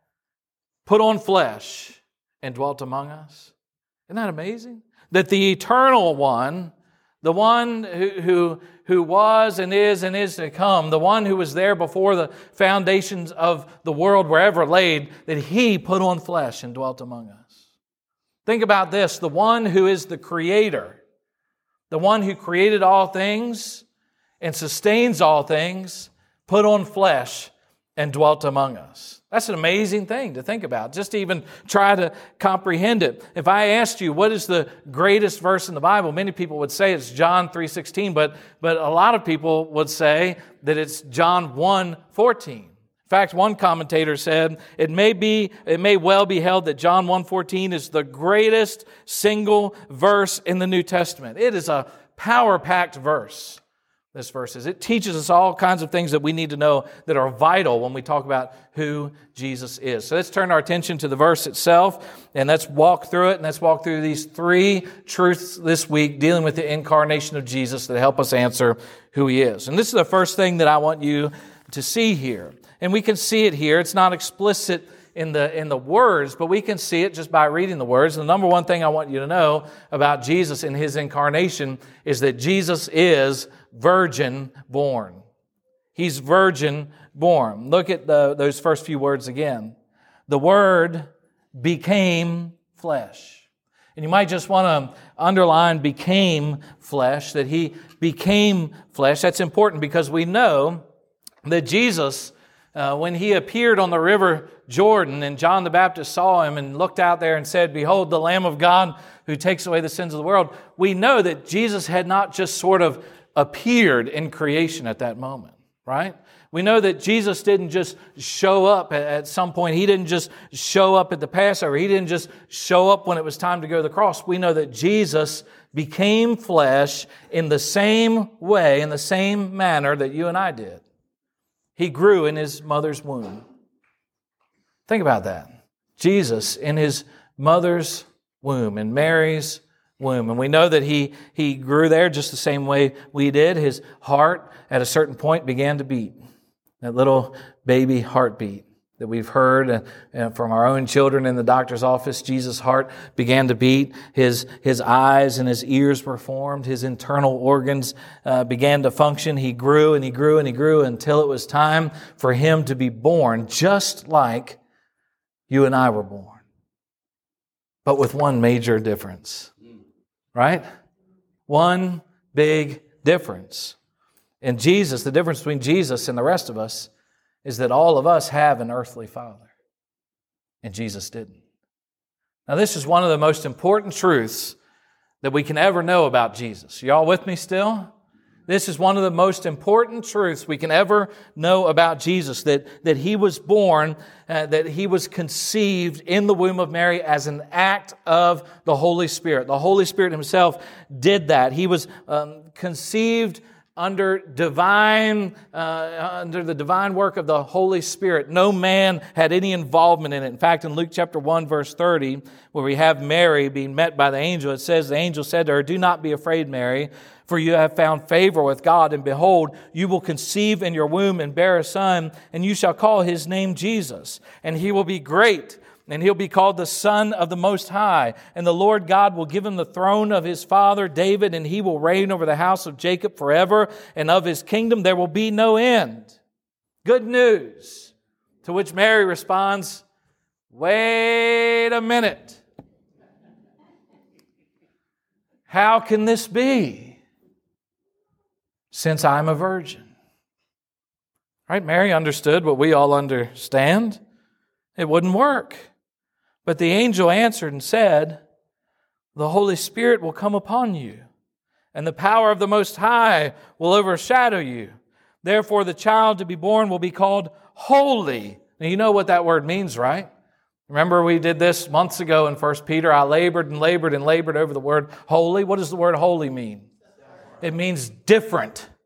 put on flesh and dwelt among us. Isn't that amazing? That the eternal one, the one who, who, who was and is and is to come, the one who was there before the foundations of the world were ever laid, that he put on flesh and dwelt among us. Think about this the one who is the creator, the one who created all things, and sustains all things, put on flesh and dwelt among us. That's an amazing thing to think about, just to even try to comprehend it. If I asked you what is the greatest verse in the Bible, many people would say it's John 3:16, but but a lot of people would say that it's John 1:14. In fact, one commentator said it may be it may well be held that John 1:14 is the greatest single verse in the New Testament. It is a power-packed verse this verse is. It teaches us all kinds of things that we need to know that are vital when we talk about who Jesus is. So let's turn our attention to the verse itself and let's walk through it and let's walk through these three truths this week dealing with the incarnation of Jesus that help us answer who he is. And this is the first thing that I want you to see here. And we can see it here. It's not explicit in the, in the words, but we can see it just by reading the words. And the number one thing I want you to know about Jesus in his incarnation is that Jesus is virgin born. He's virgin born. Look at the, those first few words again. The Word became flesh. And you might just want to underline became flesh, that He became flesh. That's important because we know that Jesus, uh, when He appeared on the river Jordan and John the Baptist saw Him and looked out there and said, Behold, the Lamb of God who takes away the sins of the world, we know that Jesus had not just sort of appeared in creation at that moment, right? We know that Jesus didn't just show up at some point. He didn't just show up at the Passover. He didn't just show up when it was time to go to the cross. We know that Jesus became flesh in the same way, in the same manner that you and I did. He grew in his mother's womb. Think about that. Jesus in his mother's womb, in Mary's womb. And we know that he, he grew there just the same way we did. His heart at a certain point began to beat. That little baby heartbeat that we've heard from our own children in the doctor's office. Jesus' heart began to beat. His, his eyes and his ears were formed. His internal organs uh, began to function. He grew and he grew and he grew until it was time for him to be born, just like you and I were born. But with one major difference right? One big difference. In Jesus, the difference between Jesus and the rest of us is that all of us have an earthly father, and Jesus didn't. Now, this is one of the most important truths that we can ever know about Jesus. Y'all with me still? This is one of the most important truths we can ever know about Jesus that, that he was born, uh, that he was conceived in the womb of Mary as an act of the Holy Spirit. The Holy Spirit himself did that. He was um, conceived under divine, uh, under the divine work of the Holy Spirit. No man had any involvement in it. In fact, in Luke chapter 1, verse 30, where we have Mary being met by the angel, it says, The angel said to her, Do not be afraid, Mary for you have found favor with God, and behold, you will conceive in your womb and bear a son, and you shall call his name Jesus. And he will be great, and he'll be called the Son of the Most High. And the Lord God will give him the throne of his father David, and he will reign over the house of Jacob forever, and of his kingdom there will be no end. Good news. To which Mary responds, Wait a minute. How can this be? Since I'm a virgin. Right? Mary understood what we all understand. It wouldn't work. But the angel answered and said, The Holy Spirit will come upon you, and the power of the Most High will overshadow you. Therefore, the child to be born will be called holy. Now, you know what that word means, right? Remember, we did this months ago in 1 Peter. I labored and labored and labored over the word holy. What does the word holy mean? It means different.